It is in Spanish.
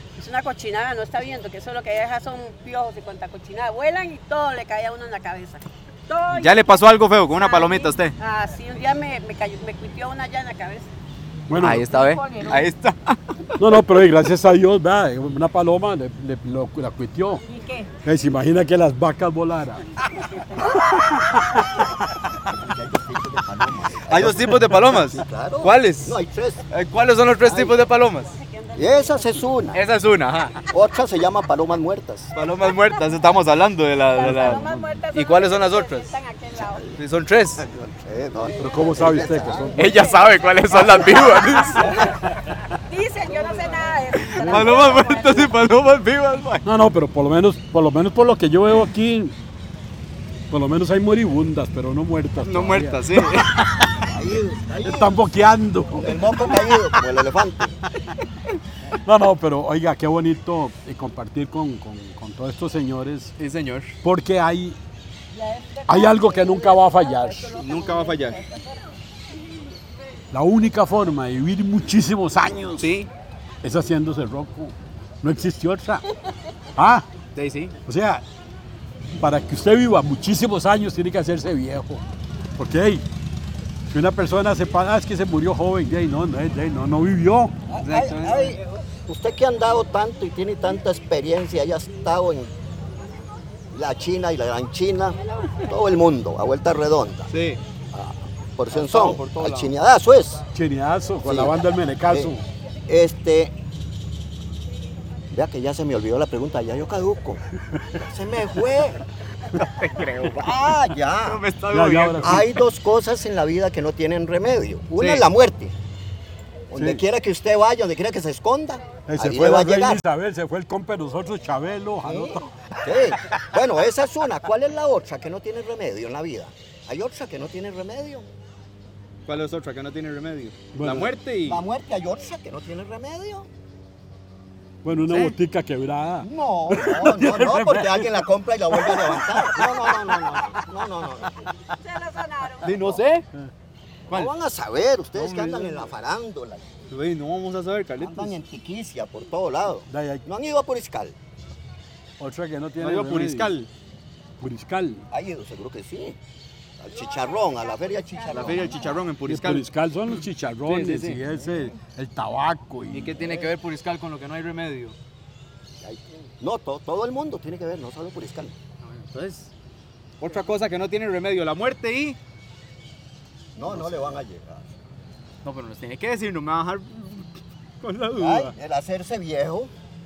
Es una cochinada, no está viendo que eso lo que deja son piojos y cuanta cochinada. Vuelan y todo le cae a uno en la cabeza. Todo y- ¿Ya le pasó algo feo con una Ah, palomita a sí. usted? Ah, sí, un día me, me, cayó, me cuiteó una allá en la cabeza. Bueno, ahí está, ve. Ahí está. no, no, pero eh, gracias a Dios, vea, eh, una paloma le, le- lo- la cuitió. ¿Y qué? Eh, se imagina que las vacas volaran. Hay dos tipos de palomas. Claro. ¿Cuáles? No, hay tres. Eh, ¿Cuáles son los tres tipos de palomas? Esa es una. Esa es una, ajá. Otra se llama palomas muertas. Palomas muertas, estamos hablando de la. de la- Las palomas muertas ¿Y las cuáles son que las se otras? sientan a aquel lado. Sí, Son tres. Eh, no, Pero ¿cómo sabe usted que son? Ella sabe cuáles son las vivas. dice. Dicen, yo no sé nada de eso. pero Palomas bueno, muertas y palomas vivas, mae. No, no, pero por lo menos, por lo menos por lo que yo veo aquí, por lo menos hay moribundas, pero no muertas. No todavía. muertas, sí. Están boqueando. El moco caído, como el elefante. No, no, pero oiga, qué bonito eh, compartir con, con- con todos estos señores, Sí, señor. porque hay, hay algo que nunca va a fallar. Nunca va a fallar. La única forma de vivir muchísimos años Sí, es haciéndose roco. No existe otra. Ah, sí, sí. o sea, para que usted viva muchísimos años tiene que hacerse viejo. Porque hey, si una persona se pasa, "Ah, es que se murió joven, hey, no, no, hey, no, no vivió. Exactamente. Ay, ay, usted que ha andado tanto y tiene tanta experiencia, ya ha estado en la China y la Gran China, todo el mundo, a vuelta redonda, Sí. por todo, Sensón, por todo al lado. chineadazo es. Cheniazo, con Sí. la banda del Menecazo. Eh, este. Vea que ya se me olvidó la pregunta, ya yo caduco. Ya se me fue. Creo. Ah, No ya. me está Ya, ya, agobiando. ahora sí. Hay dos cosas en la vida que no tienen remedio. Una Sí. es la muerte. Donde Sí. quiera que usted vaya, donde quiera que se esconda, Eh, se ahí fue le va la a reina llegar. Isabel, se fue el compa de nosotros, Chabelo, Jaloto. Sí. Bueno, esa es una. ¿Cuál es la otra que no tiene remedio en la vida? Hay otra que no tiene remedio. ¿Cuál es otra que no tiene remedio? Bueno. La muerte y. La muerte, hay otra que no tiene remedio. Bueno, una botica quebrada. No, no, no, no, porque alguien la compra y la vuelve a levantar. No, no, no, no, no, no, no, no. Se lo sonaron. Sí, no sé. ¿Cuál? No van a saber, ustedes que andan Hombre, en la farándula, Güey, No vamos a saber, Carlitos. andan en tiquicia por todo lado. Ay, ay. No han ido a Puriscal, Otra que no tiene. No digo remedio. Puriscal. Puriscal. ha ido, seguro que sí. Al chicharrón, a la feria del La chicharrón. feria del chicharrón en Puriscal. Puriscal. son los chicharrones Sí, sí, sí. y ese, el tabaco. Y, ¿Y qué tiene que ver Puriscal con lo que no hay remedio? Ay, No, to- todo el mundo tiene que ver, no solo Puriscal. Entonces, otra cosa que no tiene remedio, la muerte y... No, no le van a llegar. No, pero nos tiene que decir, no me va a dejar con la duda. Ay, el hacerse viejo.